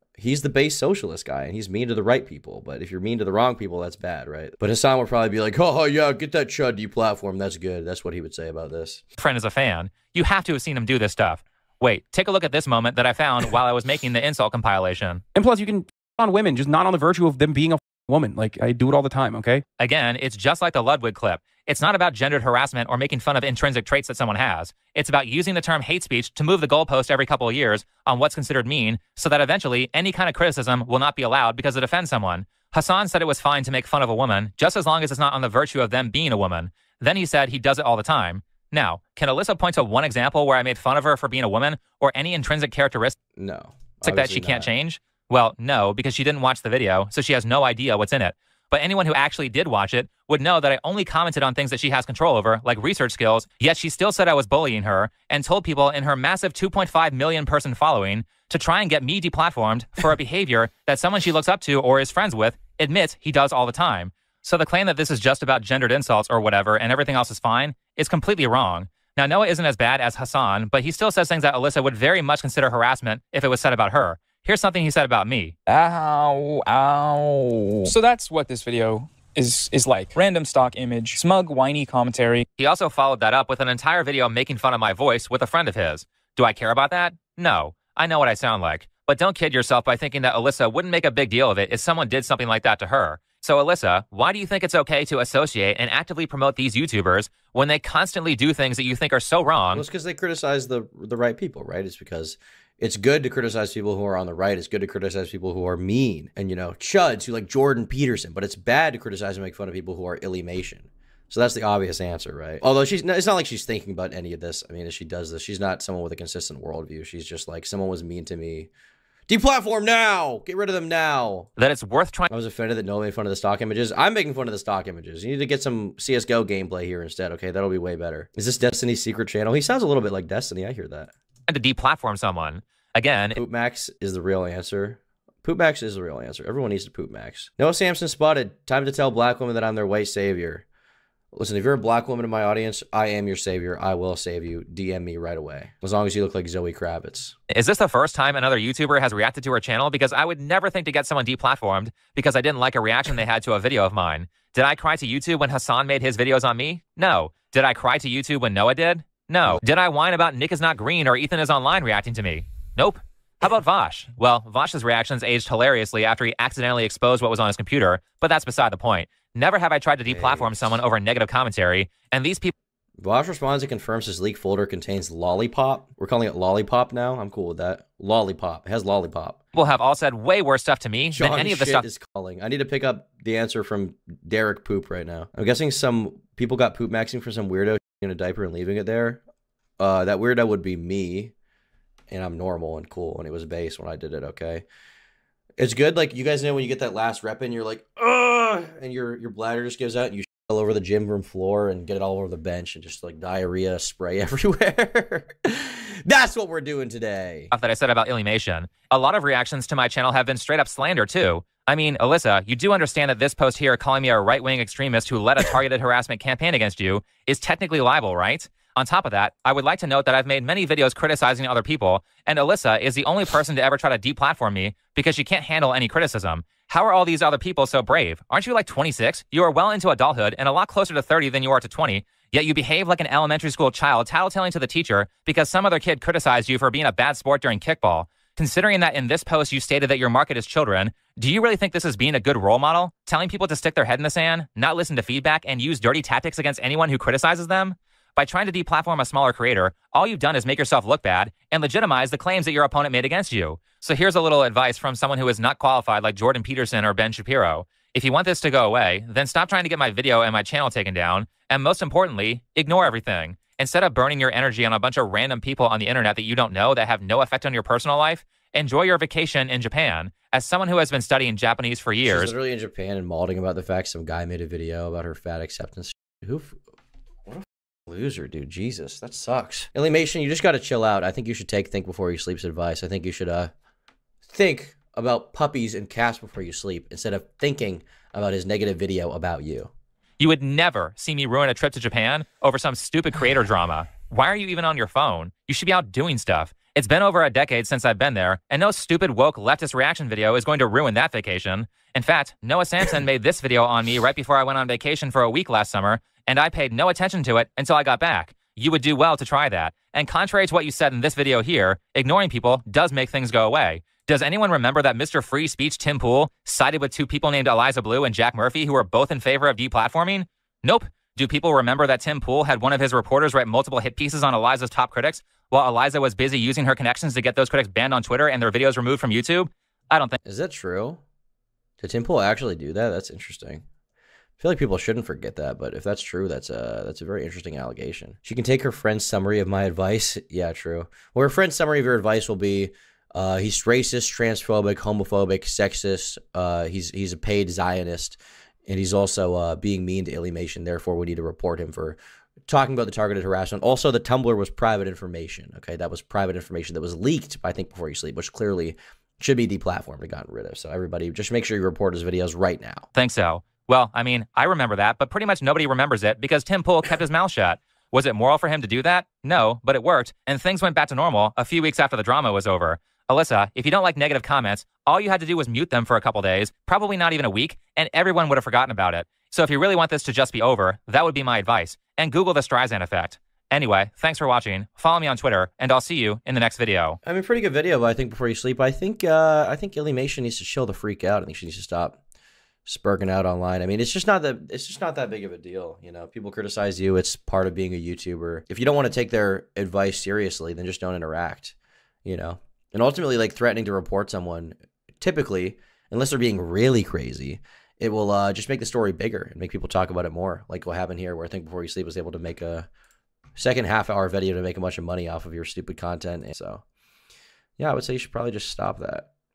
he's the base socialist guy and he's mean to the right people. But if you're mean to the wrong people, that's bad, right? But Hasan would probably be like, "Oh yeah, get that chud deplatform. That's good." That's what he would say about this. Friend is a fan. You have to have seen him do this stuff. Wait, take a look at this moment that I found while I was making the insult compilation. And plus, you can on women, just not on the virtue of them being a woman. Like I do it all the time. Okay. Again, it's just like the Ludwig clip. It's not about gendered harassment or making fun of intrinsic traits that someone has. It's about using the term hate speech to move the goalpost every couple of years on what's considered mean so that eventually any kind of criticism will not be allowed because it offends someone. Hasan said it was fine to make fun of a woman just as long as it's not on the virtue of them being a woman. Then he said he does it all the time. Now, can Alyssa point to one example where I made fun of her for being a woman or any intrinsic characteristic No. Like that she can't not. change? Well, no, because she didn't watch the video, so she has no idea what's in it. But anyone who actually did watch it would know that I only commented on things that she has control over, like research skills, yet she still said I was bullying her and told people in her massive 2.5 million person following to try and get me deplatformed for a behavior that someone she looks up to or is friends with admits he does all the time. So the claim that this is just about gendered insults or whatever and everything else is fine is completely wrong. Now, Noah isn't as bad as Hasan, but he still says things that Alyssa would very much consider harassment if it was said about her. Here's something he said about me. Ow, ow. So that's what this video is is like. Random stock image, smug, whiny commentary. He also followed that up with an entire video making fun of my voice with a friend of his. Do I care about that? No. I know what I sound like. But don't kid yourself by thinking that Alyssa wouldn't make a big deal of it if someone did something like that to her. So, Alyssa, why do you think it's okay to associate and actively promote these YouTubers when they constantly do things that you think are so wrong? Well, it's because they criticize the the right people, right? It's because it's good to criticize people who are on the right. It's good to criticize people who are mean and you know chuds who like Jordan Peterson. But it's bad to criticize and make fun of people who are illymation. So that's the obvious answer, right? Although she's it's not like she's thinking about any of this. I mean, if she does this, she's not someone with a consistent worldview. She's just like someone was mean to me. Deplatform now. Get rid of them now. That it's worth trying. I was offended that Noah made fun of the stock images. I'm making fun of the stock images. You need to get some CS:GO gameplay here instead. Okay, that'll be way better. Is this Destiny's secret channel? He sounds a little bit like Destiny. I hear that. To deplatform someone. Again, Poop Max is the real answer. Poop Max is the real answer. Everyone needs to poop Max. Noah Samsen spotted. Time to tell black women that I'm their white savior. Listen, if you're a black woman in my audience, I am your savior. I will save you. DM me right away. As long as you look like Zoe Kravitz. Is this the first time another YouTuber has reacted to her channel? Because I would never think to get someone deplatformed because I didn't like a reaction they had to a video of mine. Did I cry to YouTube when Hasan made his videos on me? No. Did I cry to YouTube when Noah did? No. Did I whine about Nick is not green or Ethan is online reacting to me? Nope. How about Vosh? Well, Vosh's reactions aged hilariously after he accidentally exposed what was on his computer, but that's beside the point. Never have I tried to deplatform someone over negative commentary, and these people Vosh responds and confirms his leak folder contains lollipop. We're calling it lollipop now. I'm cool with that. Lollipop. It has lollipop. People have all said way worse stuff to me Sean than any of the shit stuff is calling. I need to pick up the answer from Derek Poop right now. I'm guessing some people got poop maxing for some weirdo in a diaper and leaving it there. Uh, that weirdo would be me, and I'm normal and cool, and it was base when I did it. Okay, it's good. Like you guys know when you get that last rep in, you're like, ugh, and your your bladder just gives out, and you all over the gym room floor and get it all over the bench and just like diarrhea spray everywhere. That's what we're doing today. that I said about Illymation. A lot of reactions to my channel have been straight up slander too. I mean, Alyssa, you do understand that this post here calling me a right wing extremist who led a targeted harassment campaign against you is technically libel, right? On top of that, I would like to note that I've made many videos criticizing other people, and Alyssa is the only person to ever try to deplatform me because she can't handle any criticism. How are all these other people so brave? Aren't you like 26? You are well into adulthood and a lot closer to 30 than you are to 20, yet you behave like an elementary school child tattletaling to the teacher because some other kid criticized you for being a bad sport during kickball. Considering that in this post you stated that your market is children, do you really think this is being a good role model? Telling people to stick their head in the sand, not listen to feedback, and use dirty tactics against anyone who criticizes them? By trying to deplatform a smaller creator, all you've done is make yourself look bad and legitimize the claims that your opponent made against you. So here's a little advice from someone who is not qualified like Jordan Peterson or Ben Shapiro. If you want this to go away, then stop trying to get my video and my channel taken down, and most importantly, ignore everything. Instead of burning your energy on a bunch of random people on the internet that you don't know that have no effect on your personal life, enjoy your vacation in Japan. As someone who has been studying Japanese for years, She's literally in Japan and malding about the fact some guy made a video about her fat acceptance. Who? What a loser, dude. Jesus, that sucks. Illymation, you just got to chill out. I think you should take think before you sleep's advice. I think you should uh think about puppies and cats before you sleep instead of thinking about his negative video about you. You would never see me ruin a trip to Japan over some stupid creator drama. Why are you even on your phone? You should be out doing stuff. It's been over a decade since I've been there, and no stupid woke leftist reaction video is going to ruin that vacation. In fact, Noah Samsen made this video on me right before I went on vacation for a week last summer, and I paid no attention to it until I got back. You would do well to try that. And contrary to what you said in this video here, ignoring people does make things go away. Does anyone remember that Mr. Free Speech Tim Pool sided with two people named Eliza Bleu and Jack Murphy who were both in favor of deplatforming? Nope. Do people remember that Tim Pool had one of his reporters write multiple hit pieces on Eliza's top critics while Eliza was busy using her connections to get those critics banned on Twitter and their videos removed from YouTube? I don't think. Is that true? Did Tim Pool actually do that? That's interesting. I feel like people shouldn't forget that, but if that's true, that's a that's a very interesting allegation. She can take her friend's summary of my advice. Yeah, true. Well, her friend's summary of your advice will be uh, he's racist, transphobic, homophobic, sexist. Uh, he's he's a paid Zionist, and he's also uh, being mean to Illymation. Therefore, we need to report him for talking about the targeted harassment. Also, the Tumblr was private information. Okay, that was private information that was leaked. I think before you sleep, which clearly should be deplatformed and gotten rid of. So everybody, just make sure you report his videos right now. Think so. Well, I mean, I remember that, but pretty much nobody remembers it because Tim Pool kept his mouth shut. Was it moral for him to do that? No, but it worked, and things went back to normal a few weeks after the drama was over. Alyssa, if you don't like negative comments, all you had to do was mute them for a couple days, probably not even a week, and everyone would have forgotten about it. So if you really want this to just be over, that would be my advice. And Google the Streisand effect. Anyway, thanks for watching. Follow me on Twitter, and I'll see you in the next video. I mean, pretty good video, but I think before you sleep, I think uh, I think Illymation needs to chill the freak out. I think she needs to stop spurging out online. I mean, it's just not that it's just not that big of a deal. You know, people criticize you. It's part of being a YouTuber. If you don't want to take their advice seriously, then just don't interact. You know, and ultimately, like threatening to report someone, typically, unless they're being really crazy, it will uh, just make the story bigger and make people talk about it more. Like what happened here, where I think before you sleep was able to make a second half hour video to make a bunch of money off of your stupid content. And so, yeah, I would say you should probably just stop that.